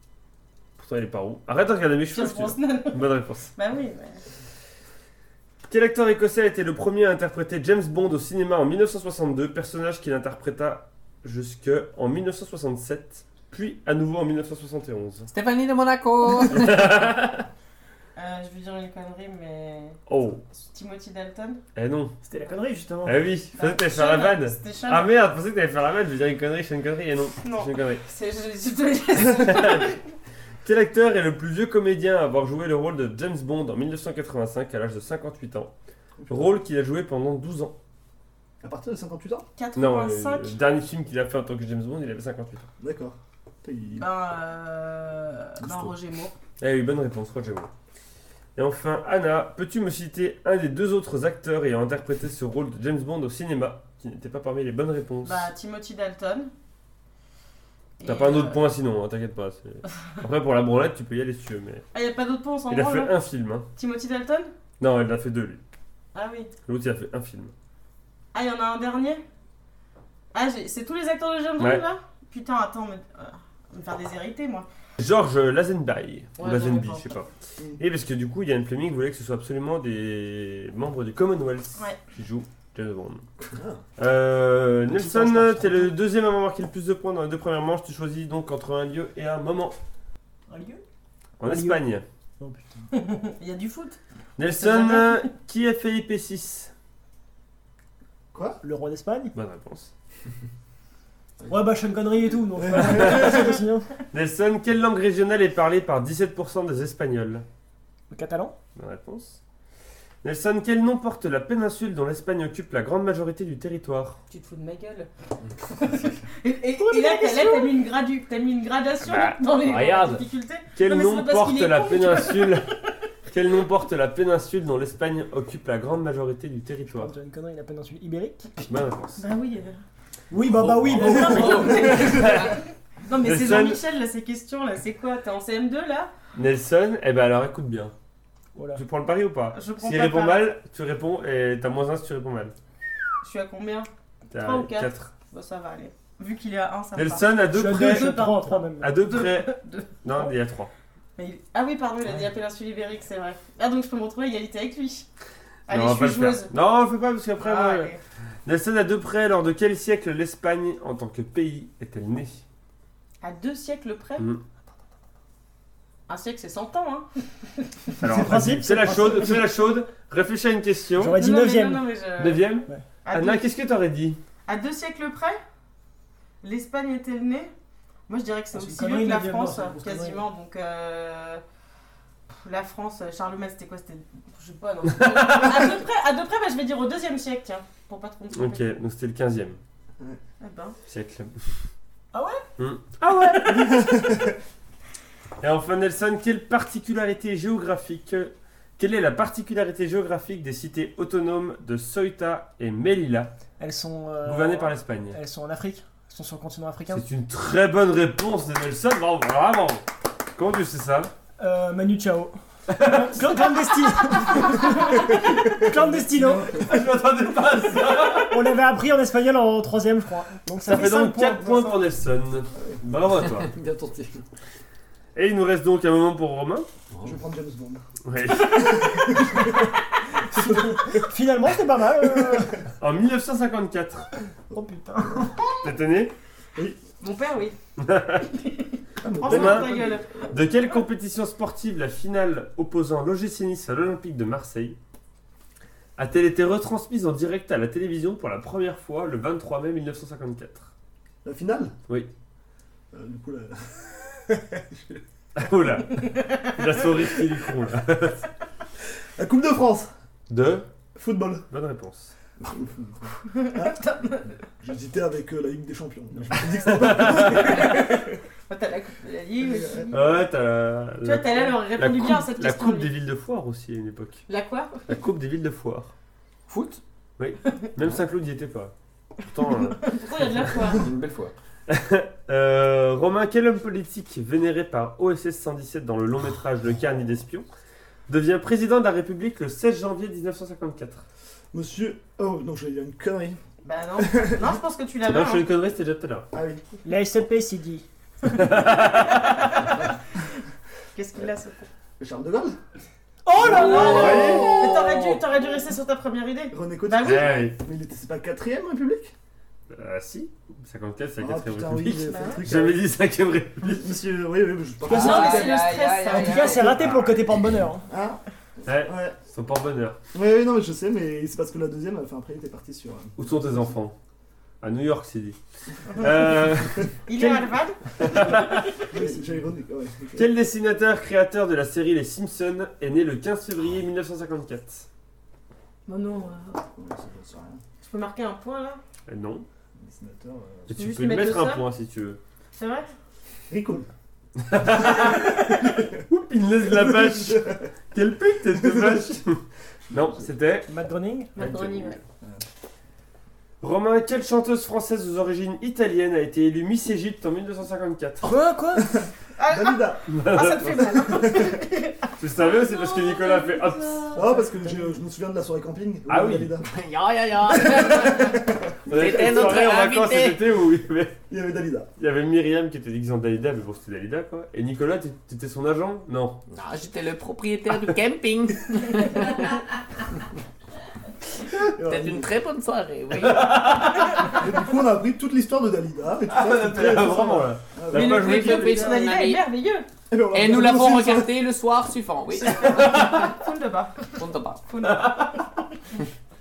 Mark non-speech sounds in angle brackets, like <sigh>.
Pourtant, il est par où Arrête de regarder mes cheveux, Pierce je te dis. Brosnan <laughs> Bonne réponse. Bah oui, ouais. Quel acteur écossais a été le premier à interpréter James Bond au cinéma en 1962, personnage qu'il interpréta jusque en 1967, puis à nouveau en 1971 Stéphanie de Monaco Euh, je veux dire une connerie, mais. Oh, Timothy Dalton eh non. C'était la connerie, justement. Eh oui, je pensais que t'allais faire la Sean, vanne. C'était Sean. Ah merde, je pensais que t'allais faire la vanne, je veux dire une connerie, je fais une connerie, eh non. Non. je fais une connerie. C'est- je- je te- Quel acteur est le plus vieux comédien à avoir joué le rôle de James Bond en 1985 à l'âge de 58 ans Rôle qu'il a joué pendant 12 ans. À partir de 58 ans <laughs> Non, euh, 85 le dernier film qu'il a fait en tant que James Bond, il avait 58 ans. D'accord. Putain, il- Ben, euh, ben Costaud. Roger Moore. Eh oui, bonne réponse, Roger Moore. Et enfin, Anna, peux-tu me citer un des deux autres acteurs ayant interprété ce rôle de James Bond au cinéma qui n'était pas parmi les bonnes réponses Bah, Timothy Dalton. T'as Et, pas un autre euh, point sinon, hein, t'inquiète pas. <laughs> c'est- Après, pour la branlette, tu peux y aller si tu veux, mais. Ah, y a pas d'autre point, on s'en Il a branle, fait là un film, hein. Timothy Dalton Non, il en a fait deux, lui. Ah oui. L'autre, il a fait un film. Ah, y en a un dernier Ah, j'ai- c'est tous les acteurs de James Bond Ouais. là Putain, attends, mais. euh, je vais me faire déshériter moi. Georges Lazenby, ou Ouais, Lazenby, non, je sais pas. Mm. Et parce que du coup, Ian Fleming voulait que ce soit absolument des membres du Commonwealth Ouais. qui jouent James Bond. Ah. Euh, Petit hein, Nelson, point, je pense, t'es le deuxième à avoir marqué le plus de points dans les deux premières manches. Tu choisis donc entre un lieu et un moment Un lieu en Un lieu. Espagne. Oh putain. Il y a du foot Nelson, euh, qui est Felipe VI Quoi Le roi d'Espagne Bonne réponse. Ouais, bah, Sean Connery et tout, donc. Ouais. <laughs> euh, c'est aussi, hein. Nelson, quelle langue régionale est parlée par 17% des Espagnols Le catalan Bonne réponse. Nelson, quel nom porte la péninsule dont l'Espagne occupe la grande majorité du territoire Tu te fous de <laughs> ma gueule Et, et- et là, t'as là, t'as mis, une gradu- t'as mis une gradation Bah, dans les regarde. difficultés Quel Non, mais c'est nom pas parce porte qu'il est la con, tu vois. péninsule <laughs> Quel nom porte la péninsule dont l'Espagne occupe la grande majorité du territoire Sean Connery, la péninsule ibérique Bonne réponse. Bah oui. euh. Oui, bah, bah, Oh, oui, bah, oui. <laughs> Non, mais Le c'est seul- Jean-Michel là, ces questions là, c'est quoi T'es en CM2 là Nelson, eh ben alors écoute bien. Voilà. Tu prends le pari ou pas Je prends S'il pas répond le pari. mal, tu réponds et t'as moins 1 si tu réponds mal. Je suis à combien T'as Trois ou quatre. quatre. Bon, ça va aller. Vu qu'il est à 1, ça va. Nelson à deux Sean près. Connery, par- trois, trois même. À deux près. <laughs> Deux. Non, il y a trois. Mais il- Ah oui, pardon, il a dit la péninsule ibérique, c'est vrai. Ah, donc je peux me retrouver à égalité avec lui. Allez, non, on je va suis pas le joueuse. faire. Non, fais pas parce qu'après. Ah, moi, allez. Nelson à deux près. Lors de quel siècle l'Espagne, en tant que pays, est-elle née À deux siècles près Mm. Un siècle, c'est 100 ans, hein Alors, le principe, vas-y, c'est fais la le principe. chaude. Fais la chaude. Réfléchis à une question. J'aurais dit Non, non, mais- 9ème. non, non, mais je- Neuvième. Ah, À Anna, deux- Ah, qu'est-ce que t'aurais dit à deux siècles près, l'Espagne était née. Moi, je dirais que c'est Ah, C'est une aussi connerie, vieux que la neuvième mort, France, c'est une grosse quasiment. Donc, euh, pff, la France, euh, Charlemagne, c'était quoi C'était. Je <laughs> sais pas, non. c'était- à deux près, à deux près bah, je vais dire au deuxième siècle, tiens, pour pas trop me tromper. Ok, donc c'était le 15 e Eh ben, siècle. Ah ouais Ah ouais <laughs> Et enfin, Nelson, quelle particularité géographique Quelle est la particularité géographique des cités autonomes de Ceuta et Melilla, Elles sont. euh, gouvernées par l'Espagne Elles sont en Afrique. Elles sont sur le continent africain. C'est une très bonne réponse de Nelson, bravo, vraiment Comment tu sais ça Euh, Manu Chao. Clan- Clandestino. Clandestino. Ah, Je m'attendais pas à ça. On l'avait appris en espagnol en troisième, je crois. Donc ça, Ça fait fait 5 donc points. 4 points pour Nelson. Bravo à <laughs> toi. Bien tenté. Et il nous reste donc un moment pour Romain. Je vais prendre James Bond. Ouais. Finalement, c'était pas mal. euh. En 1954, Oh putain. cette année, Mon père, oui. Ah, père. Franchement, ta gueule. de quelle compétition sportive la finale opposant l'OGC Nice à l'Olympique de Marseille a-t-elle été retransmise en direct à la télévision pour la première fois le 23 mai <laughs> 1954 La finale Oui. Euh, du coup, la... Oh là La souris qui lui con là. la Coupe de France De <laughs> Football. Bonne réponse. Ah, J'hésitais avec euh, la Ligue des Champions. Je me suis dit que <laughs> c'était pas- Toi, Oh, T'as la coupe de la Ligue aussi. Ouais, t'as la. Tu vois, t'as là, elle aurait répondu bien à coupe- cette la question. coupe lui. des villes de foire aussi à une époque. La quoi <laughs> La coupe des villes de foire. Foot Même Saint-Cloud n'y était pas. <laughs> Pourtant. euh, Pourquoi il y a de la foi Une belle fois. Euh, Romain, quel homme politique vénéré par OSS 117 dans le long métrage Le Carnet d'espions devient président de la République le 16 janvier 1954 Monsieur. Oh non, j'allais dire une connerie. Bah non. <laughs> Ah Non, je pense que tu l'as Non, mal. hein. je fais une connerie, c'était déjà tout à l'heure. Ah oui. La SCP s'est dit. Qu'est-ce qu'il a ce con Charles de Gaulle Oh Ah là Oh là Mais t'aurais dû, t'aurais dû rester sur ta première idée. René Coty Bah oui. Ouais, Mais il était... c'est pas 4ème République euh, si, 54, c'est la Ah 4 putain, oui, République. j'ai fait le <laughs> truc. euh, J'avais dit 5 République. Monsieur, oui, oui, mais je sais pas. Ah, non, mais aïe, c'est le aïe, stress, aïe, ça. En tout cas, c'est raté pour le côté porte-bonheur. hein. Hein Ouais, Ouais. son porte-bonheur. Ouais, ouais, non, mais je sais, mais c'est parce que la deuxième, enfin après, il était parti sur. euh, Où sont tes enfants À New York City. Euh, Il est Quel- à Harvard oui, c'est- J'avais René, ouais. ok. quel dessinateur créateur de la série Les Simpsons est né le 15 février 1954 Bon non, euh, Ouais, ça, j'en sais rien. je peux marquer un point là Euh, Non. Dessinateur. euh, Et Tu veux tu juste peux lui mettre mettre le un ça point si tu veux. C'est vrai Rico. Oups, il laisse la <laughs> vache Quelle pute, <laughs> cette vache Non, c'était... Matt Groening Matt Groening, Bah, ouais. Romain, quelle chanteuse française aux origines italiennes a été élue Miss Égypte en 1954 Quoi Quoi Dalida. Ah, ça te fait mal Tu savais, c'est parce que Nicolas fait hop Oh, parce que je, je me souviens de la soirée camping. Ah oui. Dalida. Ya ya ya On avait C'était fait une soirée notre en vacances invité. cet été où il y avait- Il y avait Dalida. il y avait Myriam qui était déguisée en Dalida, mais bon, c'était Dalida quoi. Et Nicolas, t'é- t'étais son agent Non. Non, Ah, j'étais le propriétaire du camping. Et voilà. C'était une très bonne soirée, oui. Et du coup, on a appris toute l'histoire de Dalida. Et tout ça, c'est Ah, <laughs> très- très Vraiment sympa. là. Ah, La ouais. Mais page le clip wiki. de personnalité est merveilleux Eh ben, on l'a Et regardé nous l'avons aussi, regardé le soir suivant, oui. Fond de bas, On ne pas. fond de bas.